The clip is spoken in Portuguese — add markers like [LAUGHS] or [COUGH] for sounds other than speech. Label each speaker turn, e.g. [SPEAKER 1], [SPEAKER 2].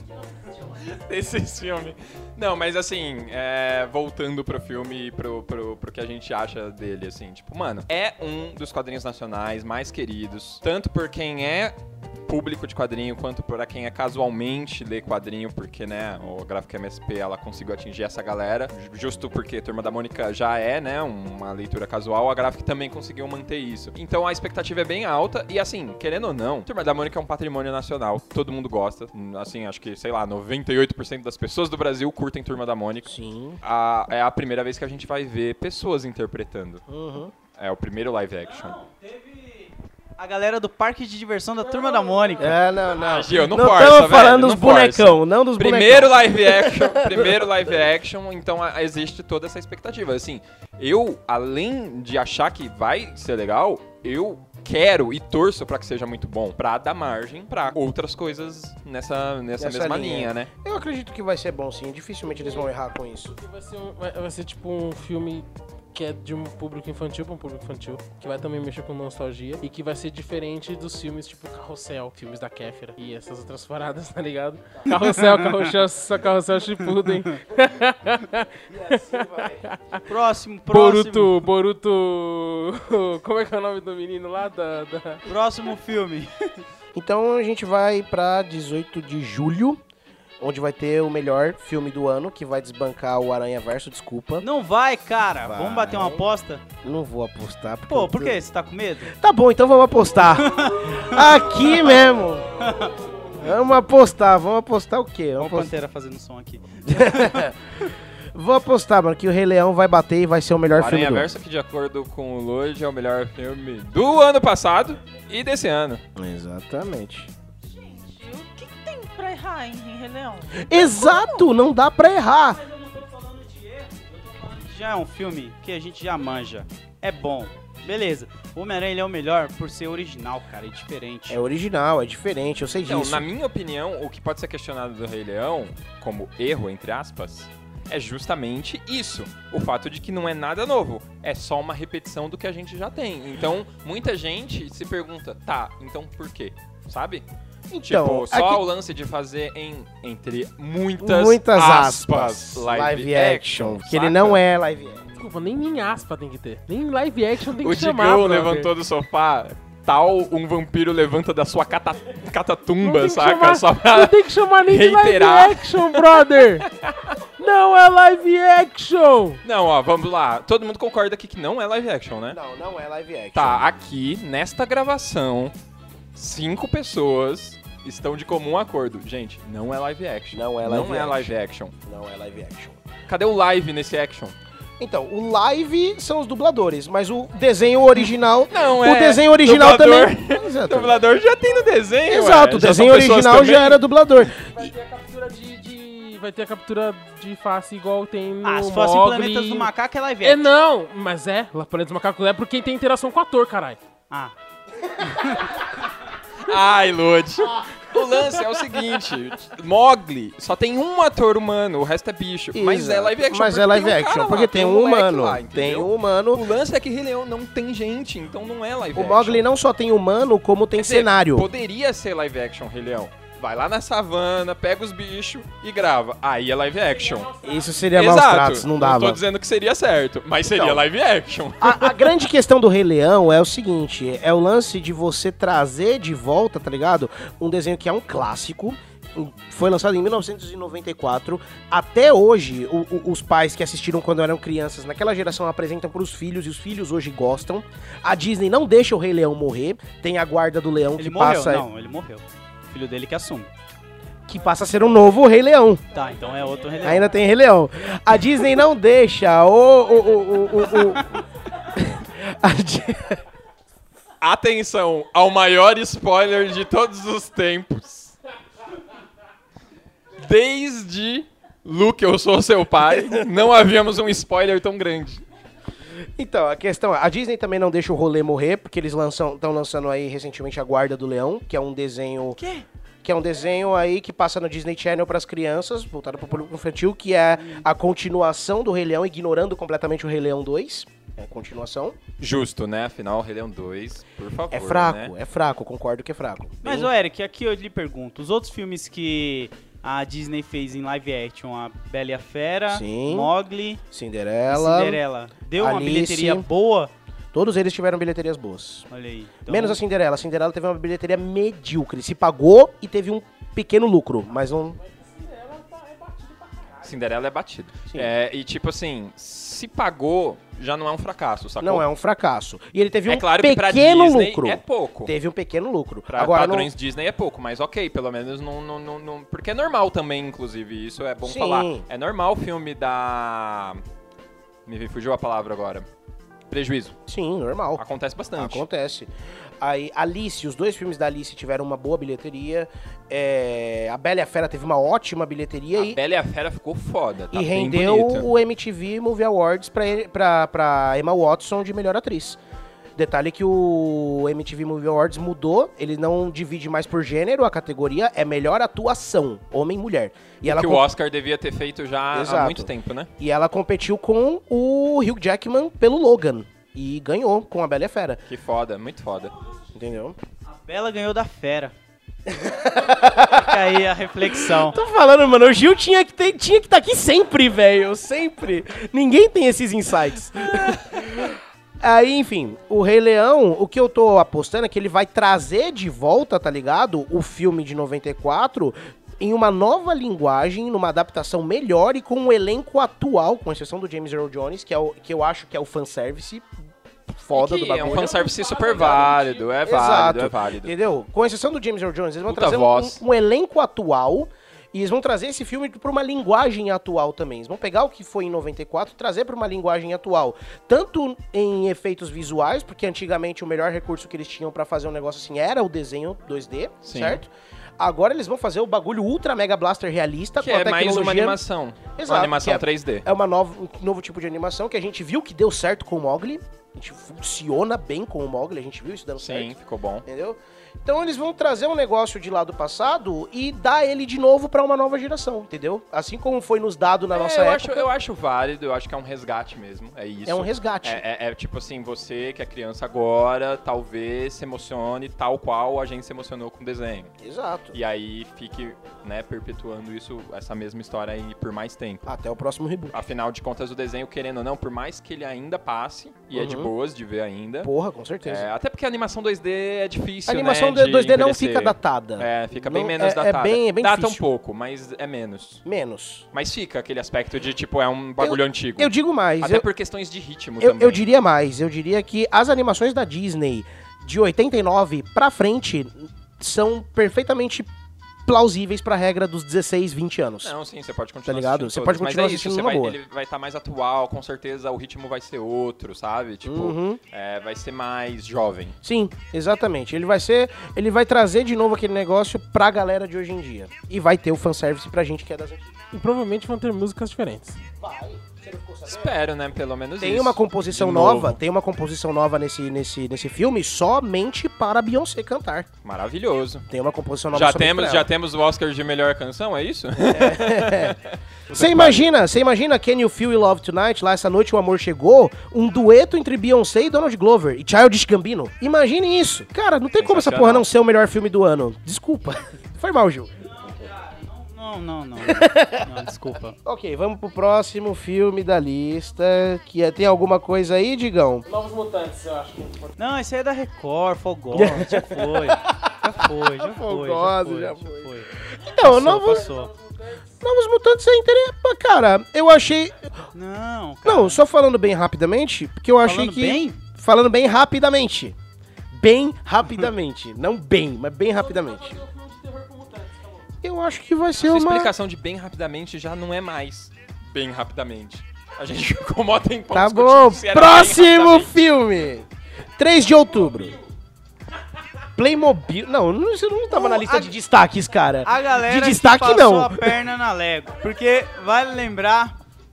[SPEAKER 1] Esse filme. Não, mas assim, é, voltando pro filme e pro, pro, pro que a gente acha dele, assim, tipo, mano, é um dos quadrinhos nacionais mais queridos, tanto por quem é público de quadrinho, quanto para quem é casualmente lê quadrinho, porque, né, o Gráfico MSP, ela conseguiu atingir essa galera, ju- justo porque Turma da Mônica já é, né, uma leitura casual, a Gráfico também conseguiu manter isso. Então a expectativa é bem alta, e assim, querendo ou não, Turma da Mônica é um patrimônio nacional, todo mundo gosta, assim, acho que, sei lá, 98% das pessoas do Brasil curtem Turma da Mônica.
[SPEAKER 2] Sim.
[SPEAKER 1] A- é a primeira vez que a gente vai ver pessoas interpretando.
[SPEAKER 2] Uhum.
[SPEAKER 1] É o primeiro live action.
[SPEAKER 3] A galera do parque de diversão da Turma da Mônica.
[SPEAKER 2] É, não, não.
[SPEAKER 1] Gil, não
[SPEAKER 2] não
[SPEAKER 1] força,
[SPEAKER 2] tamo
[SPEAKER 1] velho,
[SPEAKER 2] falando
[SPEAKER 1] não
[SPEAKER 2] dos
[SPEAKER 1] força.
[SPEAKER 2] bonecão, não dos
[SPEAKER 1] Primeiro
[SPEAKER 2] bonecão. [LAUGHS]
[SPEAKER 1] live action, primeiro live action, então a- existe toda essa expectativa. Assim, eu, além de achar que vai ser legal, eu quero e torço pra que seja muito bom, pra dar margem pra outras coisas nessa, nessa,
[SPEAKER 2] Nessa
[SPEAKER 1] mesma
[SPEAKER 2] linha.
[SPEAKER 1] linha, né?
[SPEAKER 2] Eu acredito que vai ser bom sim, dificilmente eles vão errar com isso.
[SPEAKER 4] Vai ser, um- vai- vai ser tipo um filme que é de um público infantil pra um público infantil, que vai também mexer com nostalgia e que vai ser diferente dos filmes tipo Carrossel, filmes da Kéfera e essas outras paradas, [LAUGHS] tá ligado? Carrossel, Carrossel, só Carrossel
[SPEAKER 1] [LAUGHS]
[SPEAKER 4] Shippuden.
[SPEAKER 3] Próximo, próximo.
[SPEAKER 4] Boruto, Boruto... [LAUGHS] Como é que é o nome do menino lá da... da-
[SPEAKER 3] Próximo filme.
[SPEAKER 2] Então a gente vai pra 18 de julho, onde vai ter o melhor filme do ano, que vai desbancar o Aranha Verso, desculpa.
[SPEAKER 3] Não vai, cara.
[SPEAKER 2] Vai.
[SPEAKER 3] Vamos bater uma aposta?
[SPEAKER 2] Não vou apostar. Porque
[SPEAKER 3] Pô,
[SPEAKER 2] eu-
[SPEAKER 3] por quê? Você tá com medo?
[SPEAKER 2] Tá bom, então vamos [LAUGHS] apostar. Aqui mesmo. Vamos apostar, vamos apostar o quê?
[SPEAKER 3] Olha o
[SPEAKER 2] Vamos apostar,
[SPEAKER 3] Pantera fazendo som aqui.
[SPEAKER 2] vou apostar, mano, que o Rei Leão vai bater e vai ser o melhor filme
[SPEAKER 1] Aranha
[SPEAKER 2] do ano.
[SPEAKER 1] Verso, que de acordo com o Lodge, é o melhor filme do ano passado e desse ano.
[SPEAKER 2] Exatamente.
[SPEAKER 5] Gente, o que que tem pra errar em Rei Leão?
[SPEAKER 2] Exato, não dá pra errar.
[SPEAKER 3] Já é um filme que a gente já manja. É bom. Beleza. O Homem-Aranha ele é o melhor por ser original, cara, e diferente.
[SPEAKER 2] É original, é diferente, eu sei
[SPEAKER 1] Então,
[SPEAKER 2] disso.
[SPEAKER 1] na minha opinião, o que pode ser questionado do Rei Leão, como erro, entre aspas, é justamente isso. O fato de que não é nada novo. É só uma repetição do que a gente já tem. Então, muita gente se pergunta, tá, então por quê? Sabe?
[SPEAKER 2] Então,
[SPEAKER 1] tipo, só
[SPEAKER 2] aqui-
[SPEAKER 1] o lance de fazer em, entre muitas,
[SPEAKER 2] Muitas
[SPEAKER 1] aspas, live, action.
[SPEAKER 2] que ele não é live action.
[SPEAKER 4] Desculpa, nem em aspa tem que ter. Nem live action tem
[SPEAKER 1] O
[SPEAKER 4] que chamar.
[SPEAKER 1] Digão
[SPEAKER 4] brother.
[SPEAKER 1] levantou do sofá, tal um vampiro levanta da sua cata-
[SPEAKER 4] Não tem
[SPEAKER 1] catatumba,
[SPEAKER 4] que
[SPEAKER 1] saca?
[SPEAKER 4] chamar-
[SPEAKER 1] Só
[SPEAKER 4] Não
[SPEAKER 1] pra...
[SPEAKER 4] tem que chamar nem
[SPEAKER 1] reiterar.
[SPEAKER 4] de live action,
[SPEAKER 1] [LAUGHS]
[SPEAKER 4] brother! não é live action!
[SPEAKER 1] Não, ó, vamos lá. Todo mundo concorda aqui que não é live action, né?
[SPEAKER 2] Não, não é live action.
[SPEAKER 1] Tá, aqui, nesta gravação, cinco pessoas estão de comum acordo. Gente, não é live action.
[SPEAKER 2] Não é live
[SPEAKER 1] Não é live action.
[SPEAKER 2] Não é live action.
[SPEAKER 1] Cadê o live nesse action?
[SPEAKER 2] Então, o live são os dubladores, mas o desenho original.
[SPEAKER 1] Não,
[SPEAKER 2] o
[SPEAKER 1] é
[SPEAKER 2] desenho original
[SPEAKER 1] dublador.
[SPEAKER 2] também.
[SPEAKER 1] O
[SPEAKER 2] [LAUGHS] Exato.
[SPEAKER 1] dublador já tem no desenho,
[SPEAKER 2] Exato,
[SPEAKER 1] ué.
[SPEAKER 2] o
[SPEAKER 1] Já
[SPEAKER 2] desenho
[SPEAKER 1] são pessoas
[SPEAKER 2] original
[SPEAKER 1] também.
[SPEAKER 2] já era dublador.
[SPEAKER 4] Vai ter a captura de. de- vai ter a captura de face igual tem no.
[SPEAKER 3] Ah, se fosse
[SPEAKER 4] Mogli.
[SPEAKER 3] Planetas do Macaco é live
[SPEAKER 4] É
[SPEAKER 3] action.
[SPEAKER 4] não, mas é, lá Planeta do Macaco é porque tem interação com o ator, caralho.
[SPEAKER 3] Ah,
[SPEAKER 1] Ai, Lud. O lance é o seguinte, Mogli só tem um ator humano, o resto é bicho. Mas
[SPEAKER 2] Exato.
[SPEAKER 1] é live action.
[SPEAKER 2] Mas
[SPEAKER 1] porque
[SPEAKER 2] é live
[SPEAKER 1] tem um
[SPEAKER 2] action,
[SPEAKER 1] cara lá,
[SPEAKER 2] porque tem um
[SPEAKER 1] moleque
[SPEAKER 2] humano.
[SPEAKER 1] lá,
[SPEAKER 2] tem
[SPEAKER 1] entendeu?
[SPEAKER 2] um humano.
[SPEAKER 1] O lance é que Rei Leão não tem gente, então não é live
[SPEAKER 2] O
[SPEAKER 1] action.
[SPEAKER 2] Mogli não só tem humano, como tem
[SPEAKER 1] Quer dizer,
[SPEAKER 2] cenário.
[SPEAKER 1] Poderia ser live action, Rei Leão. vai lá na savana, pega os bichos e grava. Aí é live action.
[SPEAKER 2] Isso seria é maus tratos, não dava.
[SPEAKER 1] tô dizendo que seria certo, mas seria
[SPEAKER 2] Então.
[SPEAKER 1] live action.
[SPEAKER 2] A, a grande questão do Rei Leão é o seguinte: é o lance de você trazer de volta, tá ligado? Um desenho que é um clássico. um- Foi lançado em 1994. Até hoje, o- o- os pais que assistiram quando eram crianças naquela geração apresentam pros filhos e os filhos hoje gostam. A Disney não deixa o Rei Leão morrer. Tem a guarda do leão
[SPEAKER 3] Ele
[SPEAKER 2] que
[SPEAKER 3] morreu,
[SPEAKER 2] passa
[SPEAKER 3] não, ele morreu. O filho dele que assume.
[SPEAKER 2] que passa a ser um novo Rei Leão.
[SPEAKER 3] Tá, então é outro relevante.
[SPEAKER 2] Ainda tem Rei Leão. A Disney não deixa o o o o, o, [LAUGHS] o... A Di-
[SPEAKER 1] Atenção ao maior spoiler de todos os tempos. Desde Luke, eu sou seu
[SPEAKER 2] [LAUGHS]
[SPEAKER 1] pai, não havíamos um spoiler tão grande.
[SPEAKER 2] Então, a questão é, a Disney também não deixa o rolê morrer, porque eles lançam, estão lançando aí recentemente a Guarda do Leão, que é um desenho que é um desenho aí que passa no Disney Channel para as crianças, voltado para o público infantil, que é a continuação do Rei Leão, ignorando completamente o Rei Leão 2. É a continuação.
[SPEAKER 1] Justo, né? Afinal, Rei Leão 2, por favor.
[SPEAKER 2] É fraco,
[SPEAKER 1] né?
[SPEAKER 2] é fraco, concordo que é fraco.
[SPEAKER 3] Mas, ô Eric, aqui eu lhe pergunto: os outros filmes que a Disney fez em live action, a Bela e a Fera,
[SPEAKER 2] Sim.
[SPEAKER 3] Mogli e
[SPEAKER 2] Cinderela,
[SPEAKER 3] Cinderela, deu uma
[SPEAKER 2] Alice.
[SPEAKER 3] bilheteria boa?
[SPEAKER 2] Todos eles tiveram bilheterias boas.
[SPEAKER 3] Olha aí. Então,
[SPEAKER 2] Menos assim- a Cinderela. A Cinderela teve uma bilheteria medíocre. Se pagou e teve um pequeno lucro, mas não.
[SPEAKER 1] Cinderela é batido.
[SPEAKER 2] Sim.
[SPEAKER 1] É, e tipo assim, se pagou, já não é um fracasso, sacou?
[SPEAKER 2] Não é um fracasso. E ele teve
[SPEAKER 1] É
[SPEAKER 2] um
[SPEAKER 1] claro que pra
[SPEAKER 2] pequeno
[SPEAKER 1] Disney
[SPEAKER 2] lucro.
[SPEAKER 1] é pouco.
[SPEAKER 2] Teve um pequeno lucro.
[SPEAKER 1] Pra
[SPEAKER 2] Agora não-
[SPEAKER 1] padrões Disney é pouco, mas ok, pelo menos não, não, não, não- Porque é normal também, inclusive, isso é bom
[SPEAKER 2] Sim.
[SPEAKER 1] falar. É normal o filme da. Me fugiu a palavra agora. Prejuízo.
[SPEAKER 2] Sim, normal.
[SPEAKER 1] Acontece bastante.
[SPEAKER 2] Acontece. Aí, Alice, os dois filmes da Alice tiveram uma boa bilheteria. É, A Bela e a Fera teve uma ótima bilheteria
[SPEAKER 1] a
[SPEAKER 2] e,
[SPEAKER 1] Bela e a Fera ficou foda. Tá
[SPEAKER 2] e
[SPEAKER 1] bem
[SPEAKER 2] rendeu
[SPEAKER 1] bonita.
[SPEAKER 2] o MTV Movie Awards pra, ele- pra, pra Emma Watson de melhor atriz. Detalhe que o MTV Movie Awards mudou, ele não divide mais por gênero, a categoria é melhor atuação, homem e mulher. E ela
[SPEAKER 1] que o
[SPEAKER 2] com-
[SPEAKER 1] Oscar devia ter feito já há
[SPEAKER 2] Exato.
[SPEAKER 1] muito tempo, né?
[SPEAKER 2] E ela competiu com o Hugh Jackman pelo Logan. E ganhou com a Bela e a Fera,
[SPEAKER 1] Que foda, muito foda.
[SPEAKER 2] entendeu?
[SPEAKER 3] a Bela ganhou
[SPEAKER 2] [LAUGHS]
[SPEAKER 3] da Fera. Fica aí a reflexão.
[SPEAKER 2] Tô falando, mano, o Gil tinha que estar tinha que tá aqui sempre, velho. Sempre. Ninguém tem esses insights. [LAUGHS] Aí, enfim, o Rei Leão, o que eu tô apostando é que ele vai trazer de volta, tá ligado? O filme de 94 em uma nova linguagem, numa adaptação melhor e com um elenco atual, com exceção do James Earl Jones, que, é o, que eu acho que é o fanservice foda
[SPEAKER 1] E que
[SPEAKER 2] do bagulho.
[SPEAKER 1] É um fanservice super válido, é válido, é
[SPEAKER 2] Exato.
[SPEAKER 1] válido.
[SPEAKER 2] Entendeu? Com exceção do James Earl Jones, eles vão
[SPEAKER 1] Puta
[SPEAKER 2] trazer um-
[SPEAKER 1] voz.
[SPEAKER 2] um, um elenco atual e eles vão trazer esse filme pra uma linguagem atual também. Eles vão pegar o que foi em 94 e trazer pra uma linguagem atual. Tanto em efeitos visuais, porque antigamente o melhor recurso que eles tinham pra fazer um negócio assim era o desenho 2D,
[SPEAKER 1] Sim.
[SPEAKER 2] certo? Agora eles vão fazer o bagulho ultra mega blaster realista
[SPEAKER 1] Que
[SPEAKER 2] com a
[SPEAKER 1] é mais uma
[SPEAKER 2] tecnologia-
[SPEAKER 1] animação.
[SPEAKER 2] Exato,
[SPEAKER 1] uma animação
[SPEAKER 2] que é-
[SPEAKER 1] 3D.
[SPEAKER 2] é uma nova, um novo tipo de animação que a gente viu que deu certo com o Mogli. A gente funciona bem com o Mogli, a gente viu isso dando certo
[SPEAKER 1] Sim, ficou bom.
[SPEAKER 2] entendeu? Então eles vão trazer um negócio de lá do passado e dar ele de novo pra uma nova geração, entendeu? Assim como foi nos dado na
[SPEAKER 1] É,
[SPEAKER 2] nossa
[SPEAKER 1] eu,
[SPEAKER 2] época,
[SPEAKER 1] acho, eu acho válido, eu acho que é um resgate mesmo. É isso.
[SPEAKER 2] é um resgate.
[SPEAKER 1] É, é- é tipo assim, você que é criança agora, talvez se emocione tal qual a gente se emocionou com o desenho.
[SPEAKER 2] Exato.
[SPEAKER 1] E aí fique, né, perpetuando isso, essa mesma história aí por mais tempo.
[SPEAKER 2] Até o próximo reboot.
[SPEAKER 1] Afinal de contas, o desenho, querendo ou não, por mais que ele ainda passe, e é de
[SPEAKER 2] Uhum.
[SPEAKER 1] boas de ver ainda.
[SPEAKER 2] Porra, com
[SPEAKER 1] é,
[SPEAKER 2] certeza.
[SPEAKER 1] até porque a animação 2D é difícil.
[SPEAKER 2] a animação
[SPEAKER 1] né,
[SPEAKER 2] de
[SPEAKER 1] de
[SPEAKER 2] 2D não
[SPEAKER 1] envelhecer.
[SPEAKER 2] fica datada.
[SPEAKER 1] É, fica bem
[SPEAKER 2] Não-
[SPEAKER 1] menos
[SPEAKER 2] é- é
[SPEAKER 1] datada.
[SPEAKER 2] bem- é bem
[SPEAKER 1] Data
[SPEAKER 2] difícil.
[SPEAKER 1] um pouco, mas é menos.
[SPEAKER 2] Menos.
[SPEAKER 1] Mas fica aquele aspecto de, tipo, é um bagulho antigo.
[SPEAKER 2] Eu digo mais.
[SPEAKER 1] Até
[SPEAKER 2] eu-
[SPEAKER 1] é por questões de ritmo
[SPEAKER 2] Eu,
[SPEAKER 1] também.
[SPEAKER 2] eu diria mais, eu diria que as animações da Disney de 89 pra frente são perfeitamente plausíveis pra regra dos 16, 20 anos.
[SPEAKER 1] Não, sim, você pode continuar
[SPEAKER 2] Tá ligado?
[SPEAKER 1] assistindo
[SPEAKER 2] Você
[SPEAKER 1] todos,
[SPEAKER 2] pode continuar
[SPEAKER 1] mas é isso,
[SPEAKER 2] assistindo
[SPEAKER 1] você
[SPEAKER 2] numa
[SPEAKER 1] vai,
[SPEAKER 2] boa.
[SPEAKER 1] Ele vai estar mais atual, com certeza o ritmo vai ser outro, sabe? Tipo,
[SPEAKER 2] Uhum.
[SPEAKER 1] é, vai ser mais jovem.
[SPEAKER 2] Sim, exatamente. Ele vai ser. Ele vai trazer de novo aquele negócio pra galera de hoje em dia. E vai ter o fanservice pra gente que é das antigas.
[SPEAKER 4] E provavelmente vão ter músicas diferentes.
[SPEAKER 1] Espero, né? Pelo menos
[SPEAKER 2] Tem
[SPEAKER 1] isso.
[SPEAKER 2] uma composição
[SPEAKER 1] De novo.
[SPEAKER 2] nova, tem uma composição nova nesse, nesse, nesse filme somente para Beyoncé cantar.
[SPEAKER 1] Maravilhoso.
[SPEAKER 2] Tem uma composição nova
[SPEAKER 1] Já
[SPEAKER 2] somente
[SPEAKER 1] temos,
[SPEAKER 2] pra
[SPEAKER 1] já
[SPEAKER 2] ela.
[SPEAKER 1] temos o Oscar de melhor canção, é isso?
[SPEAKER 2] Você imagina, você imagina Can You Feel Your Love Tonight, lá essa noite o amor chegou, um dueto entre Beyoncé e Donald Glover e Childish Gambino. Imagine isso. Cara, não tem como essa
[SPEAKER 1] Sensacional.
[SPEAKER 2] porra não ser o melhor filme do ano. Desculpa. [LAUGHS] Foi mal, Gil.
[SPEAKER 3] Não, não, não. Não, desculpa.
[SPEAKER 2] Ok, vamos pro próximo filme da lista, que é, tem alguma coisa aí, Digão?
[SPEAKER 4] Novos Mutantes, eu acho. que é importante.
[SPEAKER 3] Não, esse aí é da Record, Fogosa, já foi. Já foi, já foi. Já
[SPEAKER 2] Fogosa,
[SPEAKER 3] foi,
[SPEAKER 2] já
[SPEAKER 3] já foi.
[SPEAKER 2] Então,
[SPEAKER 3] Passou,
[SPEAKER 2] Novo-
[SPEAKER 3] passou.
[SPEAKER 2] Novos Mutantes é interessante. Cara, eu achei...
[SPEAKER 3] Não, cara.
[SPEAKER 2] Não, só falando bem rapidamente, porque eu achei
[SPEAKER 3] Falando
[SPEAKER 2] que...
[SPEAKER 3] bem?
[SPEAKER 2] Falando bem rapidamente. Bem rapidamente. não bem, mas bem rapidamente. Eu acho que vai ser
[SPEAKER 1] Sua
[SPEAKER 2] uma...
[SPEAKER 1] explicação de bem rapidamente já não é mais bem rapidamente. A gente [LAUGHS] ficou mó tempão
[SPEAKER 2] Tá
[SPEAKER 1] discutindo
[SPEAKER 2] bom,
[SPEAKER 3] é
[SPEAKER 1] se era bem
[SPEAKER 2] próximo
[SPEAKER 1] rapidamente.
[SPEAKER 2] filme. 3 de outubro. Playmobil. Não, não- isso não tava na lista de destaques, cara.
[SPEAKER 3] A galera
[SPEAKER 2] de destaque
[SPEAKER 3] que passou
[SPEAKER 2] não.
[SPEAKER 3] a perna na Lego. Porque vale lembrar